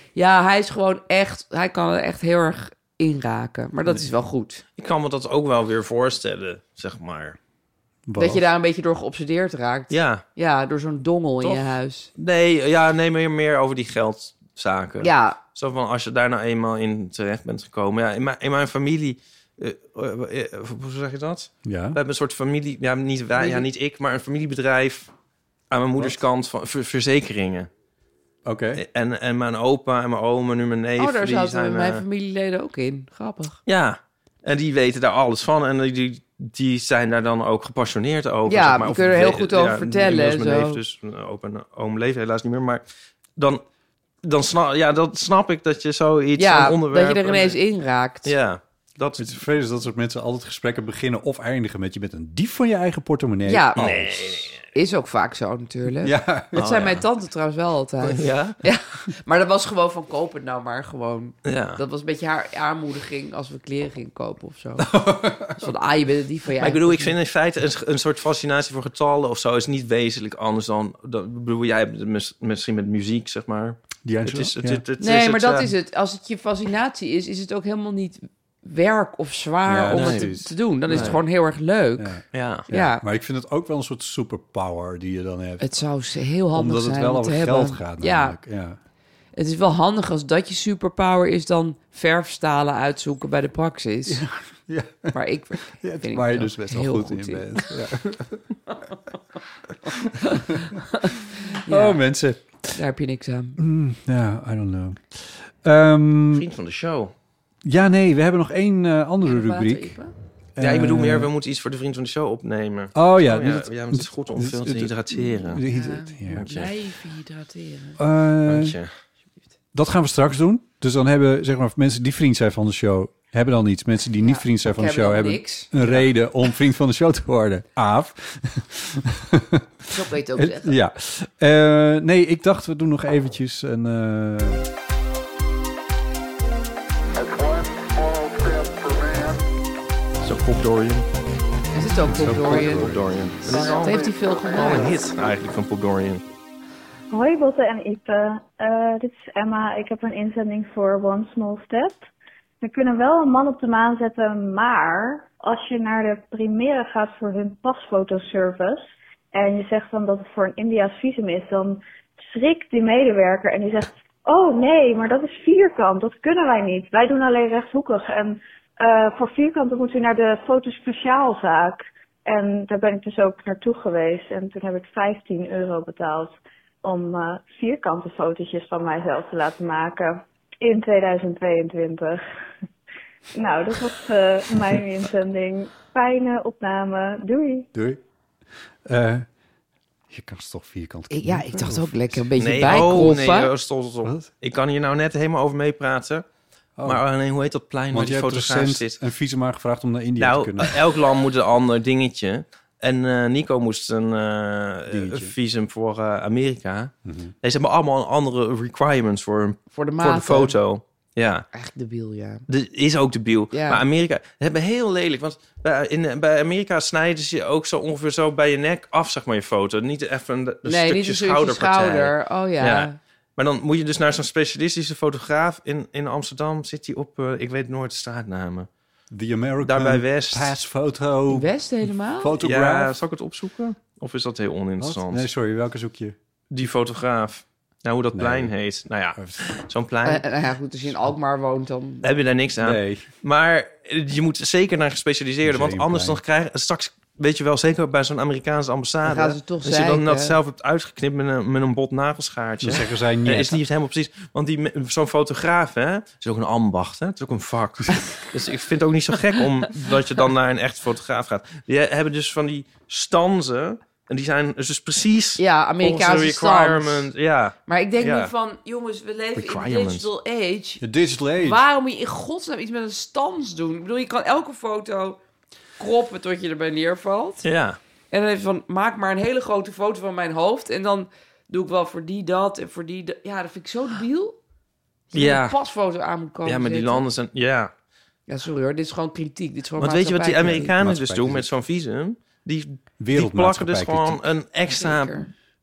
Ja, hij is gewoon echt... Hij kan er echt heel erg in raken. Maar dat is wel goed. Ik kan me dat ook wel weer voorstellen, zeg maar. Dat je daar een beetje door geobsedeerd raakt. Ja, Ja, door zo'n dongel in Toch? je huis. nee, ja, nee meer, meer over die geldzaken. Ja, Zo van, als je daar nou eenmaal in terecht bent gekomen. Ja, in, mijn, in mijn familie, eh, eh, eh, hoe zeg je dat? Ja. We hebben een soort familie, ja niet, wij, ja, niet ik, maar een familiebedrijf aan mijn moeders kant van ver- verzekeringen. Oké. En, en mijn opa en mijn oom en nu mijn neef. oh, daar die zaten zijn, mijn eh, familieleden ook in. Grappig. Ja, en die weten daar alles van. En die- die, die zijn daar dan ook gepassioneerd over. Ja, zeg maar. die Of kunnen er heel we- goed over ja, vertellen inmiddels en Mijn zo. neef, dus mijn opa en oom leven helaas niet meer. Maar dan, dan, snap, ja, dan snap ik dat je zoiets, Ja, zo'n onderwerp... dat je er ineens in raakt. Ja, dat Het is is... vervelend dat soort mensen altijd gesprekken beginnen of eindigen met... je bent een dief van je eigen portemonnee. Ja. Oh. Nee, Is ook vaak zo natuurlijk. Ja. Dat zijn mijn tante trouwens wel altijd. Ja? Ja, maar dat was gewoon van koop het nou maar gewoon. Ah. Ja. Dat was een beetje haar aanmoediging als we kleren gingen kopen of zo. Dus van, ah, je bent die van jij. Maar ik bedoel, ik vind in feite een, een soort fascinatie voor getallen of zo... is niet wezenlijk anders dan... dan ik bedoel, jij hebt het mis- misschien met muziek, zeg maar. Die Het is, het, ja. het- het Nee, maar dat eh, is het. Als het je fascinatie is, is het ook helemaal niet werk of zwaar Ja, om nee, het te, precies. te doen. Dan is het Nee. gewoon heel erg leuk. Ja. Ja. Ja. Maar ik vind het ook wel een soort superpower die je dan hebt. Het zou ze- heel handig Omdat zijn het wel om te over hebben. geld gaat ja, namelijk. Ja. het is wel handig als dat je superpower is dan verfstalen uitzoeken bij de praxis. ja. Maar ik Ja, vind ik waar je mezelf dus best wel heel goed, in bent. Ja. Oh, mensen. daar heb je niks aan. Ja, I don't know. Ehm, Vriend van de show. ja, nee, we hebben nog één eh, andere rubriek. Water, Ipe? ja, ik bedoel Eh, meer, we moeten iets voor de vriend van de show opnemen. Oh ja, dus Oh ja, ja, want het is goed om veel te hydrateren. Ja. Dankje. Blijf hydrateren. Eh, Dankje. dat gaan we straks doen. Dus dan hebben zeg maar, mensen die vriend zijn van de show, hebben dan iets. Mensen die niet Ja, vriend zijn van de ik heb show, dan hebben niks. een reden om vriend van de show te worden. Aaf. Zo kan je het ook Eh, zeggen. ja. Eh, nee, ik dacht, we doen nog eventjes een... eh, Zo, Pop Dorian. Het is ook Bob Dorian. Pop Dorian. Dat is Dat al heeft hij veel al gedaan. een hit eigenlijk van Pop Dorian. Hoi Botte en Ipe, Eh, dit is Emma. Ik heb een inzending voor One Small Step. We kunnen wel een man op de maan zetten, maar als je naar de première gaat voor hun pasfotoservice en je zegt dan dat het voor een Indiaas visum is, dan schrikt die medewerker en die zegt, oh nee, maar dat is vierkant, dat kunnen wij niet. Wij doen alleen rechthoekig en eh, voor vierkant dan moet u naar de fotospeciaalzaak. En daar ben ik dus ook naartoe geweest en toen heb ik 15 euro betaald om eh, vierkante fotootjes van mijzelf te laten maken in 2022. nou, dat was eh, mijn inzending. Fijne opname. Doei! Doei. Eh, je kan ze toch vierkant Ik- Ja, ik dacht ook lekker een beetje Nee, oh nee, bijkroppen. oh, stop, stop, stop. Wat? Ik kan hier nou net helemaal over meepraten. Oh. Maar oh, nee, hoe heet dat plein waar Want je die hebt fotograaf recent zit? een visuma gevraagd om naar India te Nou, kunnen. elk land moet een ander dingetje. En eh, Nico moest een eh, Dingetje. Mhm. een visum voor eh, Amerika. Nee, ze hebben allemaal andere requirements voor, hun- voor de maat. voor de foto. Ja. Eigenlijk debiel, ja. Dat is ook debiel. Ja. Maar Amerika, dat hebben heel lelijk. Want bij, in, bij Amerika snijden ze je ook zo ongeveer zo bij je nek af, zeg maar, je foto. Niet even een, een nee, niet stukje een stukje schouderpartij. schouder. Oh ja. Ja. Maar dan moet je dus naar zo'n specialistische fotograaf in, in Amsterdam. Zit die op, eh, ik weet nooit de straatnamen. The American Daarbij West. Pass Photo West helemaal? Photograph. Ja, zal ik het opzoeken? Of is dat heel Wat? oninteressant? Oh, Nee, sorry, welke zoek je? Die fotograaf. Nou, hoe dat Nee. Oh. plein heet. Nou ja, zo'n plein. Eh, nou ja, goed, als je in Alkmaar woont, dan... heb je daar niks aan. Nee. Maar eh, je moet zeker naar gespecialiseerde. Want Museumplein. anders dan krijg je straks, weet je wel, zeker bij zo'n Amerikaanse ambassade. Dan gaan ze toch als je dan zeiken. dat zelf hebt uitgeknipt met een, met een bot nagelschaartje. Dan zeggen zij niet. Dat is niet helemaal precies. Want die me- zo'n fotograaf, hè, is ook een ambacht, hè? Het is ook een vak. dus ik vind het ook niet zo gek om dat je dan naar een echt fotograaf gaat. Die hebben dus van die stanzen. En die zijn dus precies Ja, volgens Amerikaanse de requirement. stand. Ja. Maar ik denk Ja. nu van, jongens, we leven in de Requirement. digital age. De digital age. Waarom moet je in godsnaam iets met een stans doen? Ik bedoel, je kan elke foto kroppen tot je erbij neervalt. Ja. En dan even van, maak maar een hele grote foto van mijn hoofd. En dan doe ik wel voor die dat en voor die dat. Ja, dat vind ik zo debiel. Dat Ja. er een pasfoto aan moet komen ja, maar die zitten. landen zijn... Ja. Ja, sorry hoor, dit is gewoon kritiek. Dit is gewoon Want weet je wat die maatschappijkritiek. Amerikanen dus Maatschappij doen met zo'n visum? Die, die plakken Wereldmaatschappij. dus gewoon een extra, Zeker.